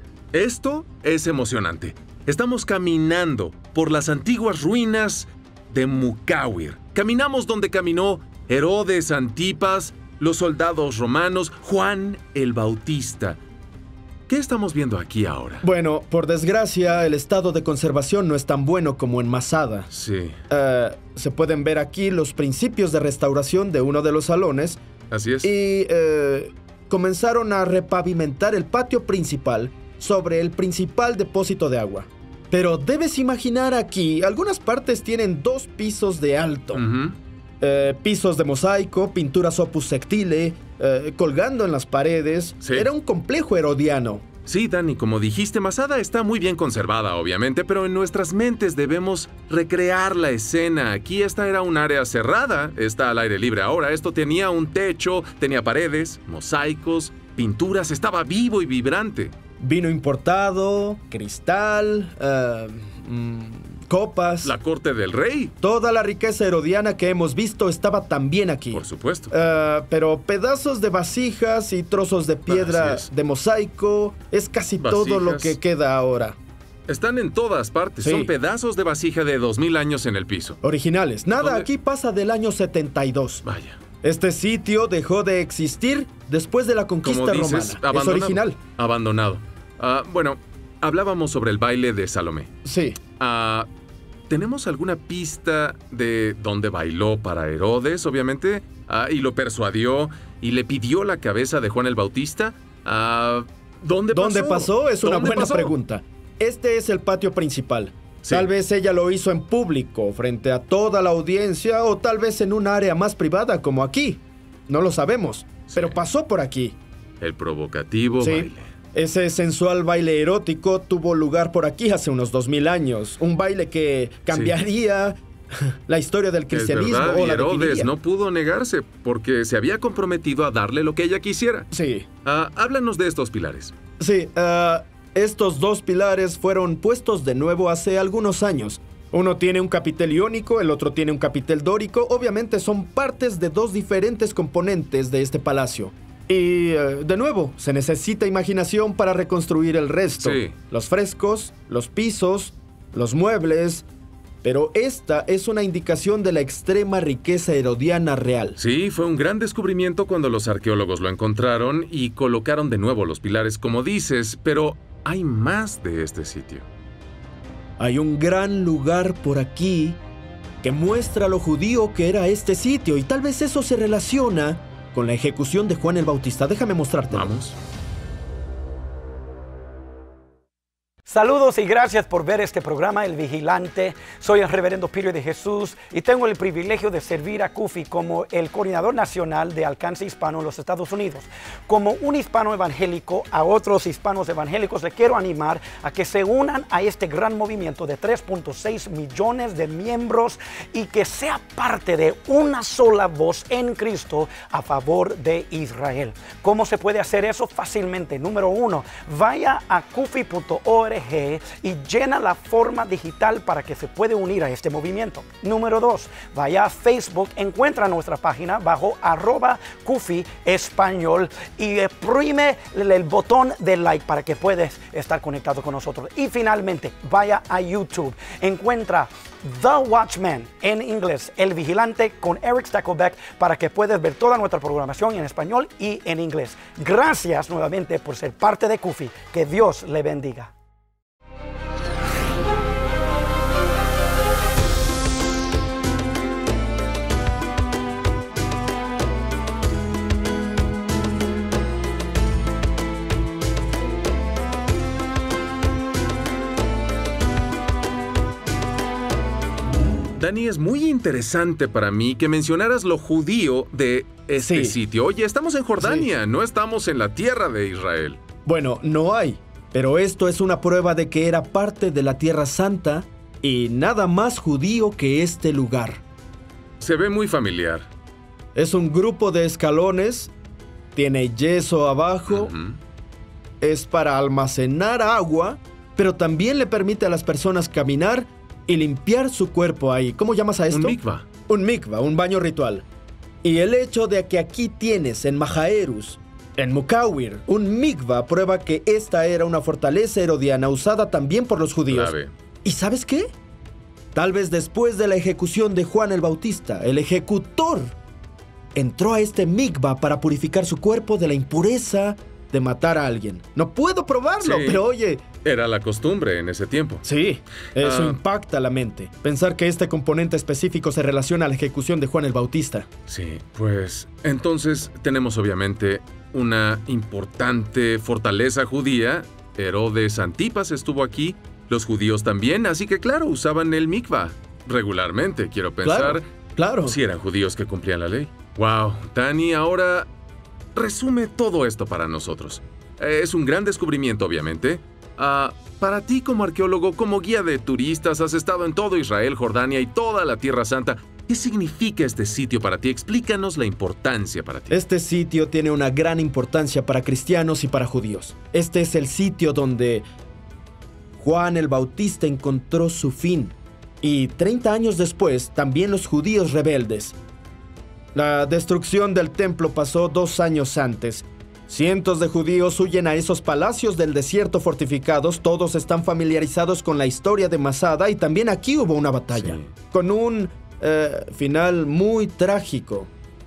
esto es emocionante. Estamos caminando por las antiguas ruinas de Mukawir. Caminamos donde caminó Herodes Antipas, los soldados romanos, Juan el Bautista. ¿Qué estamos viendo aquí ahora? Bueno, por desgracia, el estado de conservación no es tan bueno como en Masada. Sí, Eh, se pueden ver aquí los principios de restauración de uno de los salones así es. y eh, comenzaron a repavimentar el patio principal sobre el principal depósito de agua. Pero debes imaginar aquí, algunas partes tienen dos pisos de alto. Eh, pisos de mosaico, pinturas opus sectile, eh, colgando en las paredes. Sí. Era un complejo herodiano. Sí, Dani, como dijiste, Masada está muy bien conservada, obviamente, pero en nuestras mentes debemos recrear la escena. Aquí esta era un área cerrada, está al aire libre ahora. Esto tenía un techo, tenía paredes, mosaicos, pinturas, estaba vivo y vibrante. Vino importado, cristal, mm, copas. La corte del rey, Toda la riqueza herodiana que hemos visto estaba también aquí. por supuesto. Eh, pero pedazos de vasijas y trozos de piedra de mosaico es casi todo lo que queda ahora. Están en todas partes, Sí. son pedazos de vasija de 2000 años en el piso. Originales. Nada ¿Dónde? aquí pasa del año 72. Vaya. Este sitio dejó de existir después de la conquista Como dices, romana. Es original. Abandonado. Ah, bueno, hablábamos sobre el baile de Salomé. Sí. Ah, ¿Tenemos alguna pista de dónde bailó para Herodes, obviamente? Ah, y lo persuadió y le pidió la cabeza de Juan el Bautista. Ah, ¿Dónde pasó? ¿Dónde pasó? Es una ¿Dónde buena pasó? pregunta. Este es el patio principal. Sí. Tal vez ella lo hizo en público, frente a toda la audiencia, o tal vez en un área más privada como aquí. No lo sabemos, pero pasó por aquí. El provocativo Sí. baile. Ese sensual baile erótico tuvo lugar por aquí hace unos 2000 años. Un baile que cambiaría la historia del cristianismo verdad, o la Herodes definiría. no pudo negarse porque se había comprometido a darle lo que ella quisiera. Sí. Ah, háblanos de estos pilares. Sí, ah, estos dos pilares fueron puestos de nuevo hace algunos años. Uno tiene un capitel iónico, el otro tiene un capitel dórico. Obviamente son partes de dos diferentes componentes de este palacio. Y, eh, de nuevo, se necesita imaginación para reconstruir el resto. Sí. Los frescos, los pisos, los muebles. Pero esta es una indicación de la extrema riqueza herodiana real. Sí, fue un gran descubrimiento cuando los arqueólogos lo encontraron y colocaron de nuevo los pilares, como dices, pero hay más de este sitio. Hay un gran lugar por aquí que muestra lo judío que era este sitio y tal vez eso se relaciona con la ejecución de Juan el Bautista. Déjame mostrarte. Vamos. Saludos y gracias por ver este programa El Vigilante. Soy el reverendo Pirio de Jesús y tengo el privilegio de servir a CUFI como el coordinador nacional de alcance hispano en los Estados Unidos. Como un hispano evangélico a otros hispanos evangélicos, le quiero animar a que se unan a este gran movimiento de 3.6 millones de miembros y que sea parte de una sola voz en Cristo a favor de Israel. ¿Cómo se puede hacer eso? Fácilmente. Número uno, vaya a cufi.org y llena la forma digital para que se pueda unir a este movimiento. Número dos, vaya a Facebook, encuentra nuestra página bajo arroba Kufi Español y exprime el botón de like para que puedas estar conectado con nosotros. Y finalmente, vaya a YouTube, encuentra The Watchman en inglés, El Vigilante con Eric Stackelbeck para que puedas ver toda nuestra programación en español y en inglés. Gracias nuevamente por ser parte de Kufi. Que Dios le bendiga. Dani, es muy interesante para mí que mencionaras lo judío de este Sí. sitio. Oye, estamos en Jordania, no estamos en la tierra de Israel. Bueno, no hay, pero esto es una prueba de que era parte de la Tierra Santa y nada más judío que este lugar. Se ve muy familiar. Es un grupo de escalones, tiene yeso abajo, es para almacenar agua, pero también le permite a las personas caminar y limpiar su cuerpo ahí. ¿Cómo llamas a esto? Un mikvah. Un mikvah, un baño ritual. Y el hecho de que aquí tienes en Majaerus, en Mukawir, un mikvah prueba que esta era una fortaleza herodiana usada también por los judíos. Clave. ¿Y sabes qué? Tal vez después de la ejecución de Juan el Bautista, el ejecutor entró a este mikvah para purificar su cuerpo de la impureza de matar a alguien. No puedo probarlo, Sí. pero oye, Era la costumbre en ese tiempo. Sí, eso Ah. impacta la mente. Pensar que este componente específico se relaciona a la ejecución de Juan el Bautista. Sí, pues entonces tenemos obviamente una importante fortaleza judía. Herodes Antipas estuvo aquí, los judíos también, así que claro, usaban el mikvah regularmente, quiero pensar. Claro, claro. Si eran judíos que cumplían la ley. Wow, Dani, ahora resume todo esto para nosotros. Eh, Es un gran descubrimiento, obviamente. Ah, para ti como arqueólogo, como guía de turistas, has estado en todo Israel, Jordania y toda la Tierra Santa. ¿Qué significa este sitio para ti? Explícanos la importancia para ti. Este sitio tiene una gran importancia para cristianos y para judíos. Este es el sitio donde Juan el Bautista encontró su fin. Y 30 años después, también los judíos rebeldes. La destrucción del templo pasó dos años antes. Cientos de judíos huyen a esos palacios del desierto fortificados. Todos están familiarizados con la historia de Masada y también aquí hubo una batalla. Sí. Con un eh, final muy trágico.